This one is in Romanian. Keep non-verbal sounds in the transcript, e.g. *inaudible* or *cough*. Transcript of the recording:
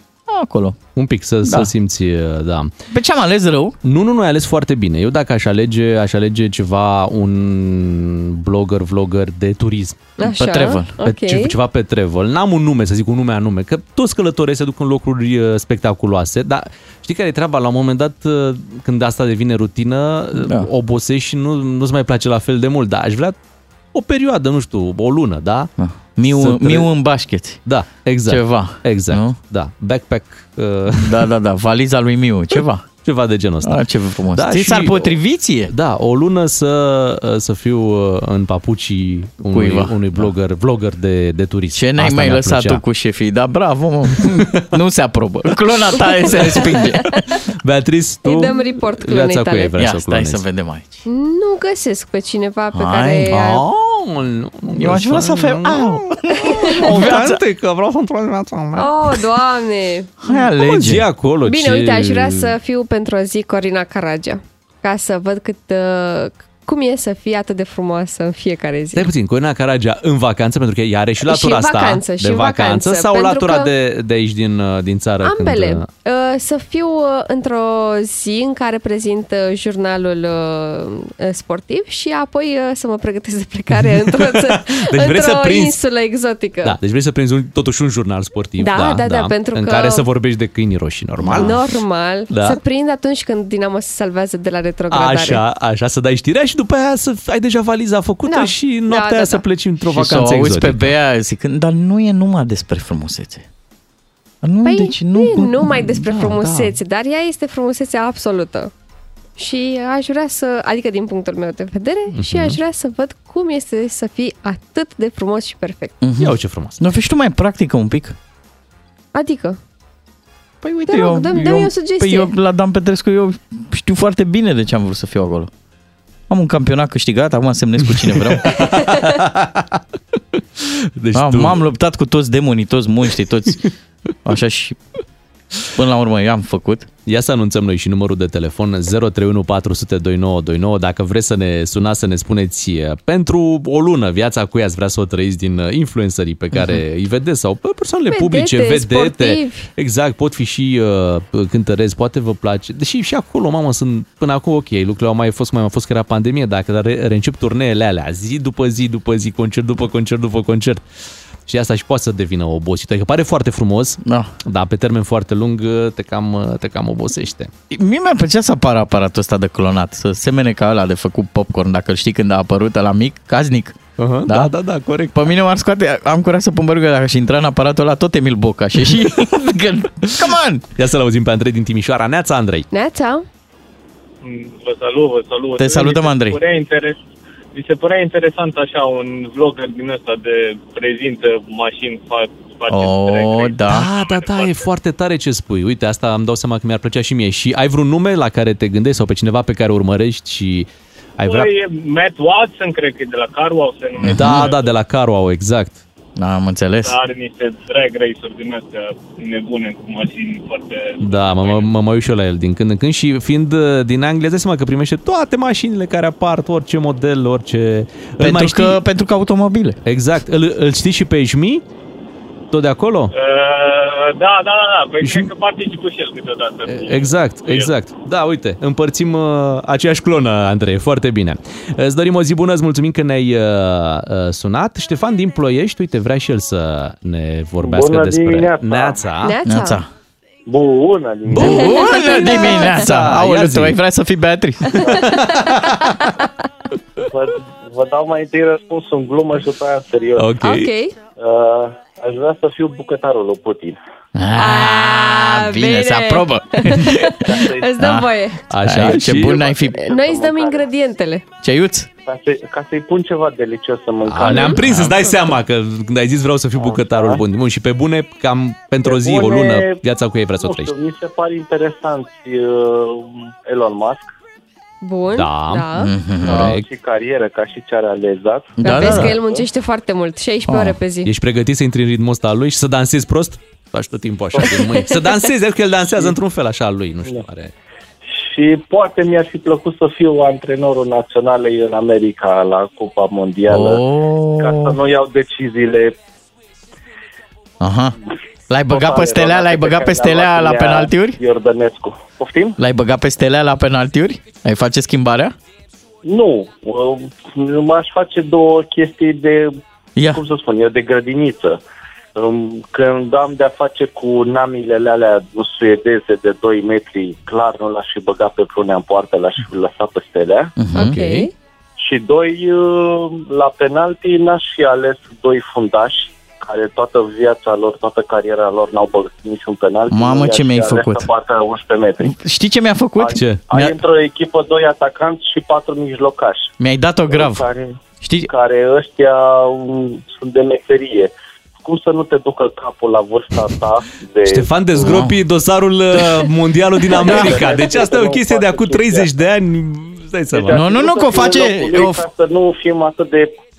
Acolo. Un pic să, da. să Da. simți, da. Pe ce am ales rău? Nu, nu, nu, ai ales foarte bine. Eu dacă aș alege, aș alege ceva, un blogger, vlogger de turism. Așa, Pe travel. Pe, ok. ce- Ceva pe travel. N-am un nume, să zic un nume anume, că toți călătorii se duc în locuri uh, spectaculoase, dar știi care e treaba? La un moment dat, uh, când asta devine rutină, da. obosești și nu, nu-ți mai place la fel de mult, dar aș vrea o perioadă, nu știu, o lună, da? Miu- Să miu în bașchet. Da, exact. Ceva. Exact, Nu? da. Backpack. Uh, Da, da, da, valiza lui Miu, ceva. Păi, Ceva de genul ăsta. A, ce frumos. Ți s-ar potrivi ție? Da, o lună să, să fiu uh, în papucii unui, Cuiva. Da. unui blogger, vlogger de, de turism. Ce n-ai Asta mai mi-ar lăsat plăcea. tu cu șefii? Da, bravo, *laughs* mă. nu se aprobă. Clona ta se respinge. Beatriz, tu... Îi dăm report clonei viața cu tale. ei vrea Ia, să o stai clonezi. să vedem aici. Nu găsesc pe cineva pe Hai. care... Oh. Nu, nu, nu Eu aș vrea să fac... *laughs* Au! o viață. că vreau să într-o viață mea. Oh, doamne! Hai alege. Zi acolo Bine, ce... uite, aș vrea să fiu pentru o zi Corina Caragea, ca să văd cât, uh, cum e să fii atât de frumoasă în fiecare zi. Stai puțin, Corina Caragea în vacanță, pentru că ea are și latura Și în asta vacanță, și de în vacanță, vacanță, sau pentru latura că- de, de aici din, uh, din țară. Ambele. Când, uh, Uh, Să fiu uh, într-o zi în care prezint uh, jurnalul uh, sportiv și apoi uh, să mă pregătesc de *laughs* plecare într-o, ță- Deci vrei să într-o prinzi- insulă exotică. Da, deci vrei să prinzi un, totuși un jurnal sportiv. Da, da, da, da, pentru în că- care să vorbești de câini roșii, normal. Normal. Da. Să prind atunci când Dinamo se salvează de la retrogradare. Așa, așa, să dai știrea și după aia să ai deja valiza făcută Da. și noaptea Da, da, aia da. să pleci într-o Și să o vacanță auzi exotică. pe Bea zicând, dar nu e numai despre frumusețe. Nu, Păi deci nu, nu, e numai despre frumusețe, dar ea este frumusețea absolută. Și aș vrea să, adică din punctul meu de vedere, și aș vrea să văd cum este să fii atât de frumos și perfect. Ia uite ce frumos. Mhm. Nu fii și tu mai practică un pic? Adică, Păi uite, Te rog, eu- dă-mi- dă-mi eu- o sugestie. Păi eu la Dan Petrescu eu știu foarte bine de ce am vrut să fiu acolo. Am un campionat câștigat, acum semnez cu cine vreau. *laughs* deci am, tu- M-am luptat cu toți demonii, toți monștrii, *laughs* toți așa și până la urmă i-am făcut. Ia să anunțăm noi și numărul de telefon 031 400 2929 dacă vreți să ne sunați să ne spuneți eh, pentru o lună viața cu ați vrea să o trăiți din eh, influencerii pe Mhm. care îi vedeți sau pe persoanele Vedete, publice, vedete. sportivi. Exact, pot fi și uh, cântărezi, poate vă place. Deși și acolo, mamă, sunt până acum ok, lucrurile au mai fost, cum mai au fost că era pandemie, dacă dar re- reîncep turneele alea, zi după zi, după zi, concert după concert după concert. Și asta și poate să devină obosită, că pare foarte frumos, da. dar pe termen foarte lung uh, te cam, uh, te cam obosește. Mie mi-ar plăcea să apară aparatul ăsta de clonat, să semene ca ăla de făcut popcorn, dacă îl știi când a apărut la mic, caznic. Uh-huh, da, da, da, corect. Pe mine m-ar scoate, am curat să pun bărgă dacă și intra în aparatul ăla, tot Emil Boca și și *laughs* come on! Ia să-l auzim pe Andrei din Timișoara. Neața, Andrei. Neața? Vă salut, vă salut. Te salutăm, Mi se Andrei. Părea interes... Mi se părea interesant așa un vlogger din ăsta de prezintă mașini, fac, face Oh, da. Da, da, da, e foarte tare ce spui. Uite, asta îmi dau seama că mi-ar plăcea și mie. Și ai vreun nume la care te gândești sau pe cineva pe care urmărești și ai vrea... Păi, e Matt Watson, cred că e de la Carwow se numește. Da, da, de la Caroau, exact. Da, Am Da, înțeles. Are niște drag racer din astea nebune cu mașini foarte... Da, mă, mă, mă mai uit și eu la el din când în când și fiind uh, din Anglia, îți dai seama că primește toate mașinile care apar, orice model, orice... Îl Pentru că- pentru că automobile. Exact. Îl, îl știi și pe Jmi? Tot de acolo? Ă, Uh, da, da, da, da. Păi cred că participă și el câteodată. Exact, exact. Da, uite, împărțim uh, aceeași clonă, Andrei, foarte bine. Îți dorim o zi bună, îți mulțumim că ne-ai uh, uh, sunat. Ștefan din Ploiești, uite, vrea și el să ne vorbească Bună despre... dimineața! Neața! Neața. Neața. Bună dimineața! Bună dimineața! Ia Aoleu, zi. tu ai Păi vrea să fii Beatrice. Vă, vă dau mai întâi răspunsul în glumă și după aia în serios. Ok. Ok. Uh, aș vrea să fiu bucătarul lui Putin. Ah, A, bine, bine. se aprobă. Îți Da. dăm voie. Așa, Ai, ce și- bun ai fi. Noi îți dăm ingredientele. Ceiuț? Ca, să, ca să-i pun ceva delicios să mâncare. A, Ah, ne-am prins, îți dai seama că când ai zis vreau să fiu bucătarul bun. Bun, și pe bune, cam pentru o zi, o bune, lună, viața cu ei vrea să o Nu trăiești. știu, mi se pare interesant uh, Elon Musk. Bun. Da. da. Mhm. Ca și carieră, ca și ce are Da, alezat. Dar vezi că el muncește foarte mult, 16 ore pe zi. Ah, Ești pregătit să intri în ritmul ăsta al lui și să dansezi prost? Faci tot timpul așa din mâini. Să dansezi, adică el dansează într-un fel așa al lui, nu știu, are... Și poate mi-ar fi plăcut să fiu antrenorul naționalei în America la Cupa Mondială, oh. ca să nu iau deciziile. Aha. L-ai băgat pe totale stelea, l-ai eronate băgat care pe le-a stelea luat la Lea penaltiuri? Iordănescu. Poftim? L-ai băgat pe stelea la penaltiuri? Ai face schimbarea? Nu, uh, m-aș face două chestii de, Ia. cum să spun eu, de grădiniță. Um, Când am de-a face cu namilele alea suedeze de 2 metri, clar nu l-aș fi băgat pe prunea în poartă, l-aș fi lăsat pe stelea. Mhm. Ok. Și doi, uh, la penalti n-aș fi ales doi fundași care toată viața lor, toată cariera lor n-au băgat niciun penalti. Mamă, I-aș ce mi-ai fi ales făcut. Să bată 11 metri. Știi ce mi-a făcut? Ce? Ai într-o echipă doi atacanți și patru mijlocași. Mi-ai dat-o grav. Care, Știi? care ăștia um, sunt de meserie. Cum să nu te ducă capul la vârsta ta? De... Ștefan dezgropi wow. dosarul uh, mondialul din America. Deci asta e o chestie de acum 30 de ani. Stai Deci seama. ar fi vrut să fim în locul lui Ca să nu fim atât de